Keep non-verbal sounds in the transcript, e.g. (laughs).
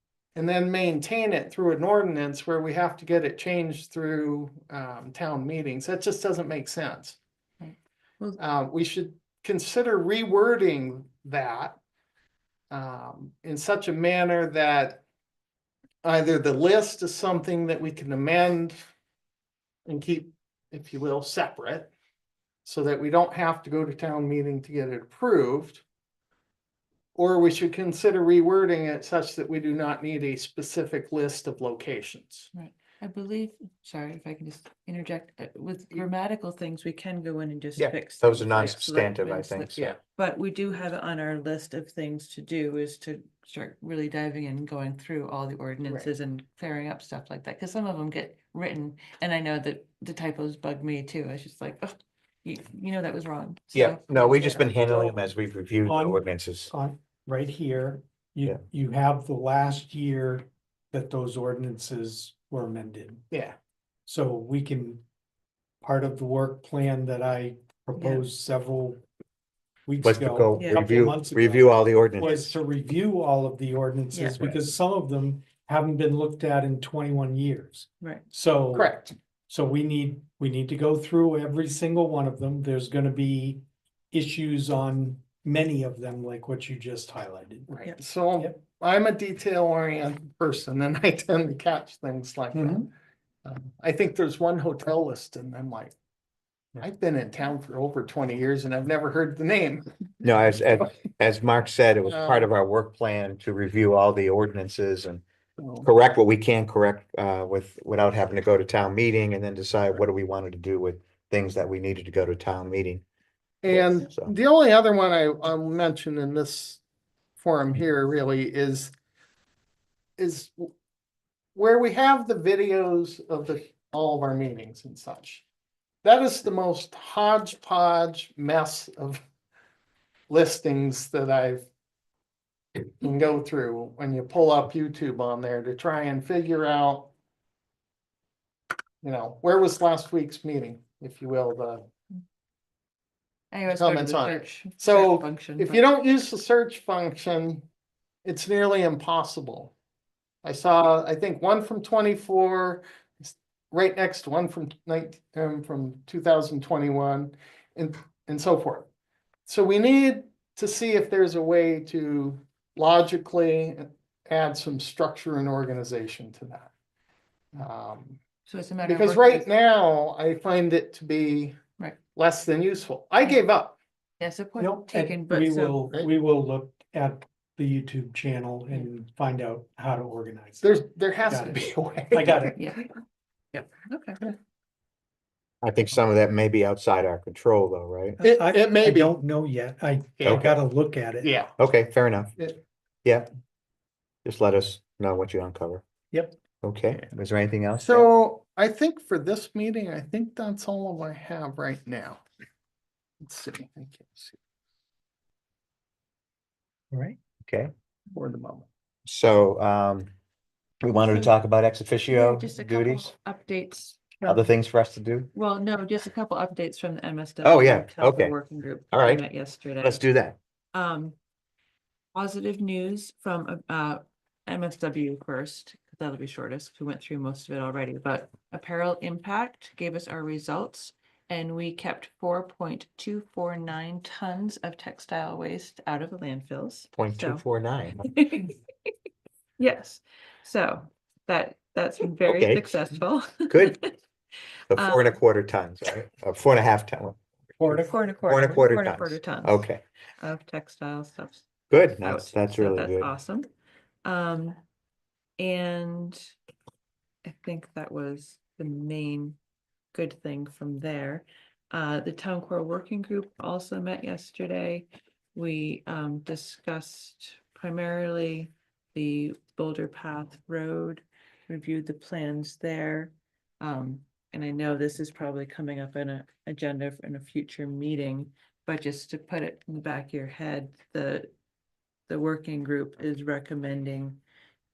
and then maintain it through an ordinance where we have to get it changed through um town meetings. That just doesn't make sense. Right. Well- Uh, we should consider rewording that um in such a manner that either the list is something that we can amend and keep, if you will, separate so that we don't have to go to town meeting to get it approved. Or we should consider rewording it such that we do not need a specific list of locations. I believe, sorry if I can just interject, uh, with grammatical things, we can go in and just Yeah, fix. those are things like non-substantive, I selectmen, think, select- so. yeah. But we do have it on our list of things to do is to start really diving in, and going through all the ordinances and clearing up stuff like that, because some of them get written. And I know that the typos bug me too. I was just like, oh, you, you know, that was wrong. Yeah, so- no, we've just Yeah. been handling them as we've reviewed the On- ordinances. on, right here, Yeah. you, you have the last year that those ordinances were amended. Yeah, So we can, part of the work plan that I proposed several weeks Was to ago go Yeah. couple review, months ago, review all the was ordinances. to review all of the ordinances Yeah. because some of them haven't been looked at in twenty-one years. Right, So. correct. So we need, we need to go through every single one of them. There's gonna be issues on many of them, like what you just highlighted. Right. Yep. So Yep. I'm a detail oriented person and I (laughs) tend to catch things like that. Um, I think there's one hotel list and I'm like, Yeah. I've been in town for over twenty years and I've never heard the name. No, as, (laughs) as, as Mark said, it was No. part of our work plan to review all the ordinances and So, correct what we can correct, uh, with, without having to go to town meeting and then decide what do we wanted to do with things that we needed to go to town meeting. And So- the only other one I, I'll mention in this forum here really is, is w- where we have the videos of the, all of our meetings and such. That is the most hodgepodge mess of listings that I've can go through when you pull up YouTube on there to try and figure out you know, where was last week's meeting, if you will, the I always go to the Comments on it. search. search So, function, If but- you don't use the search function, it's nearly impossible. I saw, I think, one from twenty-four, s- right next to one from nineteen, um, from two thousand twenty-one, and, and so forth. So we need to see if there's a way to logically add some structure and organization to that. Um, So it's a matter. of because working right with- now, I find it to be Right. less than useful. I gave up. Yes, a Nope, point taken, and but We so. will, we will look at the YouTube channel and find out how to organize. it. There's, there has Got to it. be a way. I got it. Yeah. Yep, okay. I think some of that may be outside our control though, right? It- I- it may I be. Don't know yet. I, I Okay. gotta look at it. Yeah. Okay, fair enough. Yeah. Yeah. Just let us know what you uncover. Yep. Okay, was there anything else? that- So I think for this meeting, I think that's all I have right now. Let's see, I can't see All right. Okay. for the moment. So, um, we wanted to So- talk about ex Yeah, officio Just a couple Mm. duties, Updates. from- other things for us to do. Well, no, just a couple updates from the MSW. Oh, yeah, Health okay. Working group. All that we right. met Yesterday. Let's do that. Um, positive news from, uh, MSW first, 'cause that'll be shortest, 'cause we went through most of it already, but Apparel Impact gave us our results. And we kept four point two four nine tons of textile waste out of the landfills. Point two so- four (laughs) nine. Yes, so that, that's been very Okay. successful. (laughs) Good. So Uh, four and a quarter tons, right? Uh, Four and a half (laughs) ton. Or if- Four and a quarter. Four and a quarter and a tons. quarter tons Okay, Of textile stuffs. good. out, That's, that's so really that's good. Awesome. Um, and I think that was the main good thing from there. Uh, the town core working group also met yesterday. We, um, discussed primarily the Boulder Path Road, reviewed the plans there. Um, and I know this is probably coming up in a agenda for- in a future meeting, but just to put it in the back of your head, the the working group is recommending